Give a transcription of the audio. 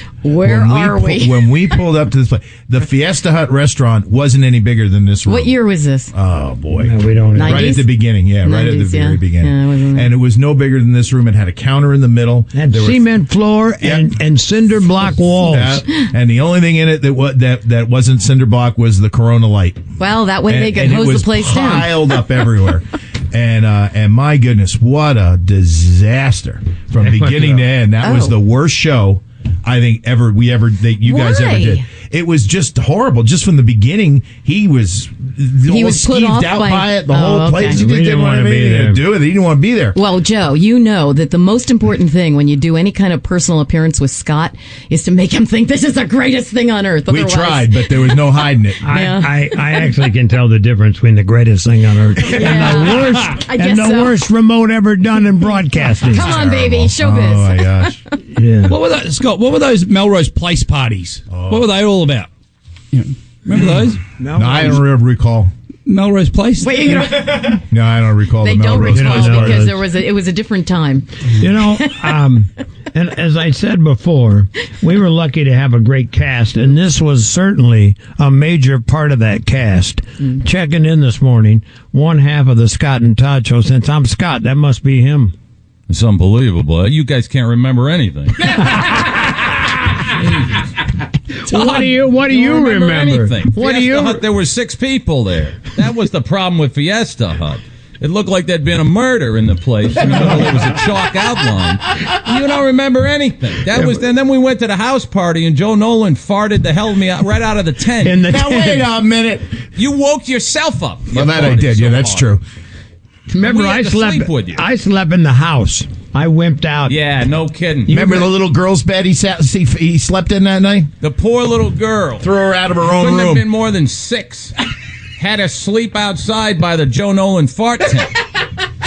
Where when are pu- we? when we pulled up to this place. The Fiesta Hut restaurant wasn't any bigger than this room. What year was this? Oh boy. No, we don't. Nice. uh, Right at the beginning, yeah, right at the 90s, yeah. very beginning, Yeah, it wasn't- and it was no bigger than this room. It had a counter in the middle. Had There were- cement floor and, and cinder block walls. Yeah, and the only thing in it that wa- that that wasn't cinder block was the Corona light. Well, that way and, they could and it hose was the place down. piled up everywhere. and uh, and my goodness, what a disaster from beginning to end. That Oh. was the worst show I think ever we ever that you guys ever Why? did. It was just horrible. Just from the beginning, he was all was put skeeved off out by- by, it. The Oh, whole okay. place, he just We didn't didn't, want wanna to be there. do it. He didn't want to be there. Well, Joe, you know that the most important thing when you do any kind of personal appearance with Scott is to make him think this is the greatest thing on earth. we Otherwise- tried, but there was no hiding it. Yeah. I, I, I actually can tell the difference between the greatest thing on earth and the worst I and guess the so. worst remote ever done in broadcasting. Come on, baby, Oh showbiz. my gosh! Yeah. What were those, Scott? What were those Melrose Place parties? What were they all about? Remember those? No, I don't re- recall. Melrose Place. Wait, you know- No, I don't recall they the don't Melrose recall Place part. because there was a, it was a different time. You know, um, and as I said before, we were lucky to have a great cast, and this was certainly a major part of that cast. Mm. Checking in this morning, one half of the Scott and Todd show. Since I'm Scott, that must be him. It's unbelievable. You guys can't remember anything. what do you What do you Don't remember? Anything. What Fiesta do you? Hut, there were six people there. That was the problem with Fiesta Hut. It looked like there'd been a murder in the place. You know, there was a chalk outline. You don't remember anything. That was. And then we went to the house party, and Joe Nolan farted the hell me out right out of the tent. In the Now, tent. wait a minute. You woke yourself up. Well, You that I farted did. so Yeah, that's hard. true. Remember, We had I to slept. sleep with you. I slept in the house. I wimped out. Yeah, no kidding. Remember the little girl's bed he sat he, he slept in that night? The poor little girl. Threw her out of her own Couldn't room. have been more than six. had to sleep outside by the Joe Nolan fart tent.